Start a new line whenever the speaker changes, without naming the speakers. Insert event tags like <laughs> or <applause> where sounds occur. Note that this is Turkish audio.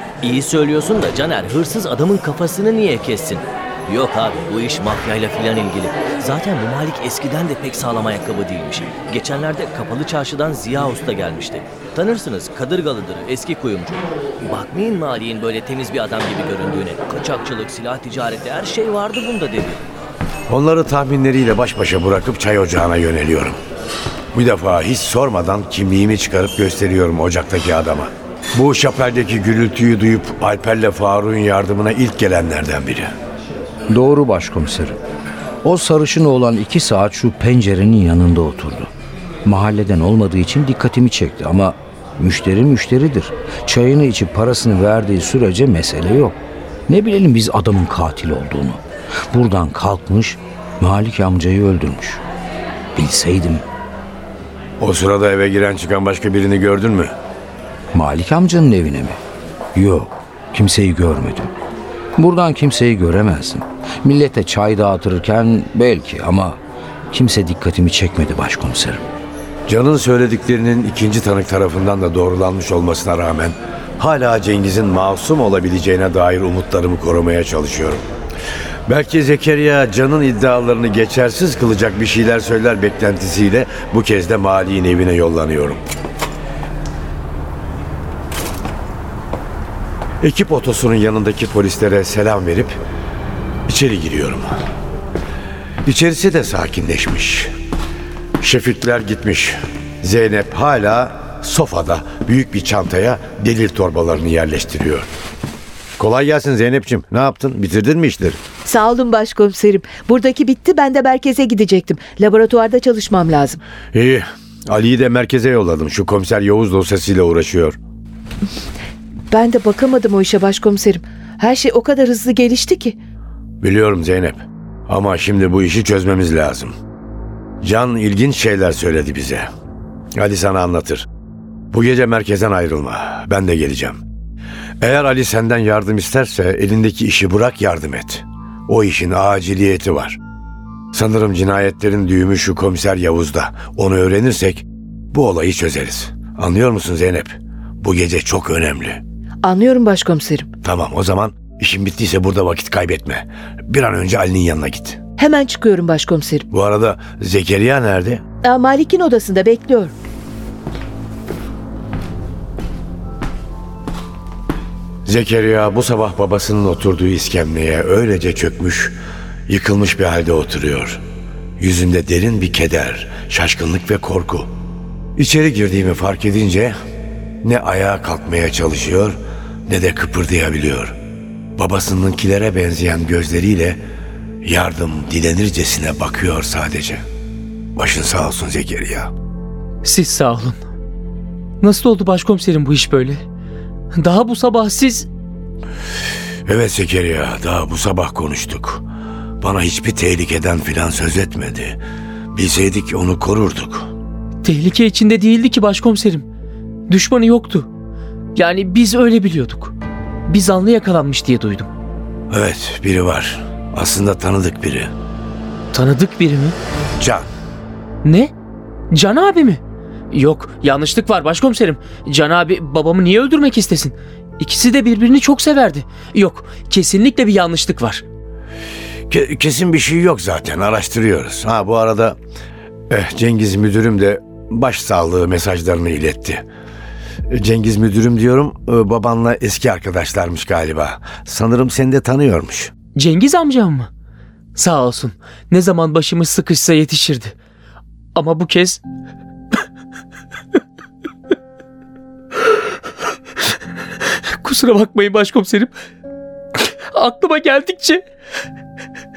İyi söylüyorsun da Caner hırsız adamın kafasını niye kessin? Yok abi bu iş mafyayla filan ilgili. Zaten bu Malik eskiden de pek sağlam ayakkabı değilmiş. Geçenlerde kapalı çarşıdan Ziya Usta gelmişti. Tanırsınız Kadırgalıdır eski kuyumcu. Bakmayın Malik'in böyle temiz bir adam gibi göründüğüne. Kaçakçılık, silah ticareti her şey vardı bunda dedi.
Onları tahminleriyle baş başa bırakıp çay ocağına yöneliyorum. Bu defa hiç sormadan kimliğimi çıkarıp gösteriyorum ocaktaki adama. Bu şapeldeki gürültüyü duyup Alper'le Faruk'un yardımına ilk gelenlerden biri.
Doğru başkomiserim. O sarışın olan iki saat şu pencerenin yanında oturdu. Mahalleden olmadığı için dikkatimi çekti ama müşteri müşteridir. Çayını içip parasını verdiği sürece mesele yok. Ne bilelim biz adamın katil olduğunu. Buradan kalkmış Malik amcayı öldürmüş. Bilseydim
O sırada eve giren çıkan başka birini gördün mü?
Malik amcanın evine mi? Yok, kimseyi görmedim. Buradan kimseyi göremezdim. Millete çay dağıtırken belki ama kimse dikkatimi çekmedi başkomiserim.
Can'ın söylediklerinin ikinci tanık tarafından da doğrulanmış olmasına rağmen hala Cengiz'in masum olabileceğine dair umutlarımı korumaya çalışıyorum. Belki Zekeriya Can'ın iddialarını geçersiz kılacak bir şeyler söyler beklentisiyle bu kez de Mali'nin evine yollanıyorum. Ekip otosunun yanındaki polislere selam verip içeri giriyorum. İçerisi de sakinleşmiş. Şefikler gitmiş. Zeynep hala sofada büyük bir çantaya delil torbalarını yerleştiriyor. Kolay gelsin Zeynep'ciğim. Ne yaptın? Bitirdin mi işleri?
Sağ olun başkomiserim. Buradaki bitti ben de merkeze gidecektim. Laboratuvarda çalışmam lazım.
İyi. Ali'yi de merkeze yolladım. Şu komiser Yavuz dosyasıyla uğraşıyor. <laughs>
Ben de bakamadım o işe başkomiserim. Her şey o kadar hızlı gelişti ki.
Biliyorum Zeynep. Ama şimdi bu işi çözmemiz lazım. Can ilginç şeyler söyledi bize. Hadi sana anlatır. Bu gece merkezden ayrılma. Ben de geleceğim. Eğer Ali senden yardım isterse elindeki işi bırak yardım et. O işin aciliyeti var. Sanırım cinayetlerin düğümü şu komiser Yavuz'da. Onu öğrenirsek bu olayı çözeriz. Anlıyor musun Zeynep? Bu gece çok önemli.
Anlıyorum başkomiserim.
Tamam o zaman işin bittiyse burada vakit kaybetme. Bir an önce Ali'nin yanına git.
Hemen çıkıyorum başkomiserim.
Bu arada Zekeriya nerede?
Aa, Malik'in odasında bekliyor.
Zekeriya bu sabah babasının oturduğu iskemleye öylece çökmüş, yıkılmış bir halde oturuyor. Yüzünde derin bir keder, şaşkınlık ve korku. İçeri girdiğimi fark edince ne ayağa kalkmaya çalışıyor ne de kıpırdayabiliyor. Babasınınkilere benzeyen gözleriyle yardım dilenircesine bakıyor sadece. Başın sağ olsun Zekeriya.
Siz sağ olun. Nasıl oldu başkomiserim bu iş böyle? Daha bu sabah siz...
Evet Zekeriya, daha bu sabah konuştuk. Bana hiçbir tehlikeden filan söz etmedi. Bilseydik onu korurduk.
Tehlike içinde değildi ki başkomiserim. Düşmanı yoktu. Yani biz öyle biliyorduk. Bir zanlı yakalanmış diye duydum.
Evet, biri var. Aslında tanıdık biri.
Tanıdık biri mi?
Can.
Ne? Can abi mi? Yok yanlışlık var başkomiserim. Can abi babamı niye öldürmek istesin? İkisi de birbirini çok severdi. Yok kesinlikle bir yanlışlık var.
Ke- kesin bir şey yok zaten, araştırıyoruz. Ha bu arada eh, Cengiz müdürüm de başsağlığı mesajlarını iletti. Eh, Cengiz müdürüm diyorum, eh, babanla eski arkadaşlarmış galiba. Sanırım seni de tanıyormuş.
Cengiz amcam mı? Sağ olsun. Ne zaman başımız sıkışsa yetişirdi. Ama bu kez... <laughs> Kusura bakmayın başkomiserim. Aklıma geldikçe...